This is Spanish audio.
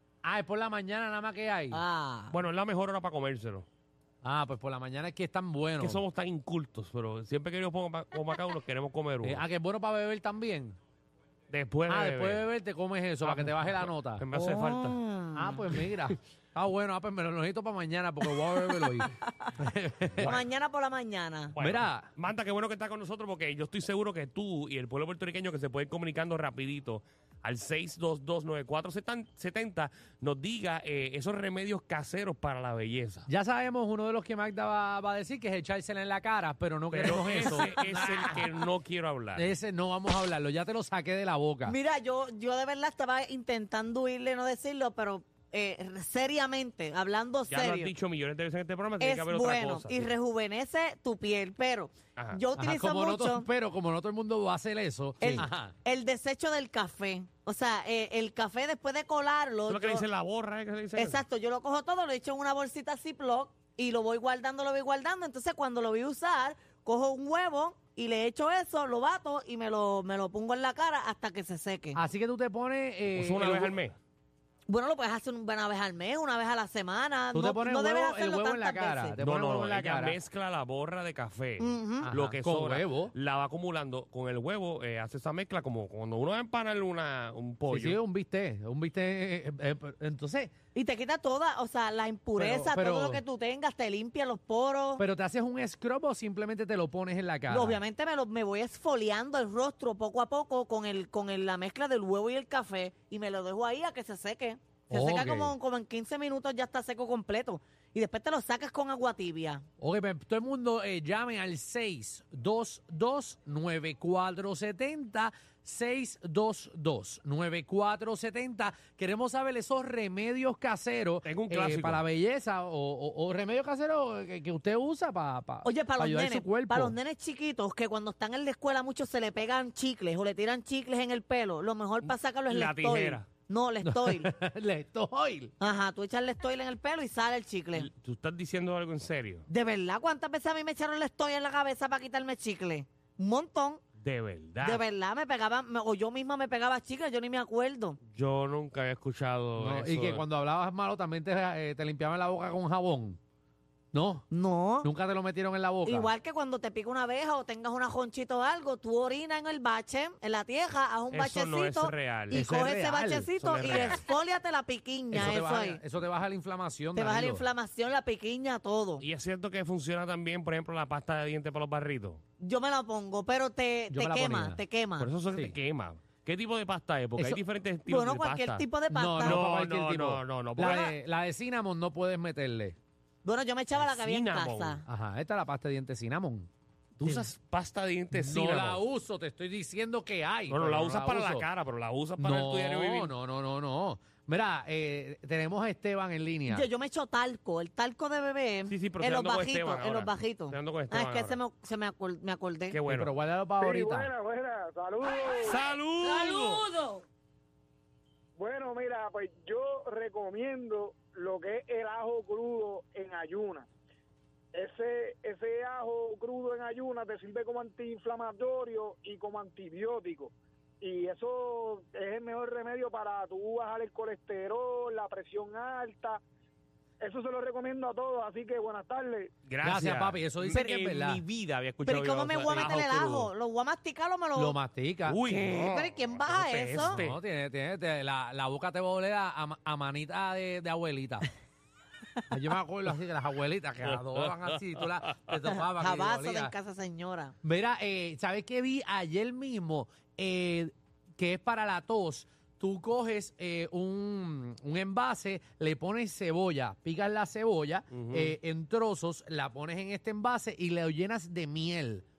Ah, es por la mañana nada más que hay. Ah, Ah. Bueno, es la mejor hora para comérselo. pues por la mañana es que es tan Es bueno. que somos tan incultos, pero siempre que yo pongo pa- como acá, nos queremos comer uno. Eh, ah, que es bueno para beber también. después de ah, beber. después de beber te comes eso, Ah, para que te baje la nota. Me hace Oh. falta. Ah, pues mira. Ah, bueno, ah, pues me lo necesito para mañana porque voy a beber hoy. pues, Mañana por la mañana. Bueno, Mira. Manta, qué bueno que está con nosotros porque yo estoy seguro que tú y el pueblo puertorriqueño que se pueden ir comunicando rapidito al 6229470 nos diga eh, esos remedios caseros para la belleza. Ya sabemos uno de los que Magda va, va a decir que es echársela en la cara, pero no Pero queremos ese eso. es el que no quiero hablar. Ese no vamos a hablarlo, ya te lo saqué de la boca. Mira, yo, yo de verdad estaba intentando huirle, no decirlo, pero eh, seriamente, hablando ya lo has serio, dicho millones de veces en este programa, tiene es que haber otra bueno cosa. Ah, y rejuvenece tu piel. Pero Ajá. yo Ajá, utilizo como no mucho... to- pero como no todo el mundo va a hacer eso, eh, El- ajá. El desecho del café. O sea, eh, el café después de Eso colarlo. es lo que yo- le dice la borra, ¿eh? que le dice Exacto, yo lo cojo todo, lo echo en una bolsita Ziploc y lo voy guardando, lo voy guardando. Entonces, cuando lo voy a usar, cojo un huevo y le echo eso, lo bato y me lo, me lo pongo en la cara hasta que se seque. Así que tú te pones... eh, Usa Pues una el vez hue- al mes. Bueno, lo puedes hacer una vez al mes, una vez a la semana. Tú no te pones no el debes huevo- el hacerlo huevo en la tantas cara. veces. No, Te pone el no, huevo en la ella cara. mezcla la borra de café. Ujú. Ajá, lo que con sobra, huevo. la va acumulando con el huevo, eh, hace esa mezcla como cuando uno va a empanar una, un pollo. Sí, sí, un bistec, un bistec... eh, eh, eh, entonces, Y te quita toda, o sea, la impureza, Pero- todo pero- lo que tú tengas, te limpia los poros. ¿pero te haces un scrub o simplemente te lo pones en la cara? Obviamente me, lo, me voy esfoliando el rostro poco a poco con el con el- la mezcla del huevo y el café y me lo dejo ahí a que se seque. Se Ok. seca como, como en 15 minutos, ya está seco completo. Y después te lo sacas con agua tibia. Ok, pues, todo el mundo eh, llame al 622-9470, 622-9470. Queremos saber esos remedios caseros Tengo un eh, clásico. para la belleza o, o- o remedios caseros que, que usted usa para Oye, para los ayudar nenes, su cuerpo. para los nenes chiquitos que cuando están en la escuela muchos se le pegan chicles o le tiran chicles en el pelo, lo mejor para sacarlo es La Lestoil. tijera. No, Lestoil. Le estoy. Ajá, tú echas Lestoil en el pelo y sale el chicle. Tú estás diciendo algo en serio. De verdad, ¿cuántas veces a mí me echaron Lestoil en la cabeza para quitarme chicle? Un montón. De verdad. De verdad, me pegaban, me- o yo misma me pegaba chicas, yo ni me acuerdo. Yo nunca había escuchado No, eso. y que cuando hablabas malo también te, eh, te limpiaban la boca con jabón. No, No. nunca te lo metieron en la boca. Igual que cuando te pica una abeja o tengas una jonchita o algo, tú orinas en el bache, en la tierra, haz un Eso bachecito no es real. y Eso es coge ese real. bachecito Eso no es y real. exfoliate la piquiña, eso, eso, te baja, ahí. eso te baja la inflamación. Te baja la Danilo. inflamación, la piquiña, todo. Y es cierto que funciona también, por ejemplo, la pasta de dientes para los barritos. Yo me la pongo, pero te, Yo te me la quema, ponía. te quema. Por eso se Sí. te quema. ¿Qué tipo de pasta es? Porque Eso- hay diferentes tipos Bueno, de cualquier pasta. tipo de No, pasta. no, No, para cualquier no, tipo. no, no, no, La porque- de, la de cinnamon no puedes meterle. Bueno, yo me echaba la que había en Cinnamon. casa. Ajá, esta es la pasta de dientes cinnamon. ¿Tú usas pasta de dientes no cinnamon? la uso, te estoy diciendo que hay. Bueno, pero la usas para la uso. cara, pero la usas para el No, tu diario vivir. no, no, no, no. Mira, eh, tenemos a Esteban en línea. Yo, yo me echo talco, el talco de bebé Sí, sí, pero en estoy los dando con bajitos, Esteban en los ahora. bajitos. Estoy dando con Ah, es Esteban que se me, ahora. se me, acol- me acordé. Qué Sí, Eh, pero bueno. guárdalo para Sí, ahorita. buena, buena, saludos. ¡Salud! Bueno, mira, pues yo recomiendo lo que es el ajo crudo en ayuna. Ese, ese ajo crudo en ayuna te sirve como antiinflamatorio y como antibiótico. Y eso es el mejor remedio para tú bajar el colesterol, la presión alta. Eso se lo recomiendo a todos, así que buenas tardes. Gracias, Gracias, papi, eso dice En que es verdad. mi vida había escuchado Pero ¿y cómo yo me voy a meter el ajo? crudo. ¿Lo voy a masticar o me lo.? Lo mastica. Uy, ¿Qué? no, ¿Pero y quién para baja que no te eso? este. No, tiene, tiene, te- la, la boca te va a oler a, a ma- a manita de, de abuelita. Ay, Yo me acuerdo así que las abuelitas que adoban así, tú la, te topaban y Jabazo de olía. en casa, señora. Mira, eh, ¿sabes qué vi ayer mismo? Eh, que es para la tos. Tú coges eh, un, un envase, le pones cebolla, picas la cebolla Ujú. eh, en trozos, la pones en este envase y lo llenas de miel,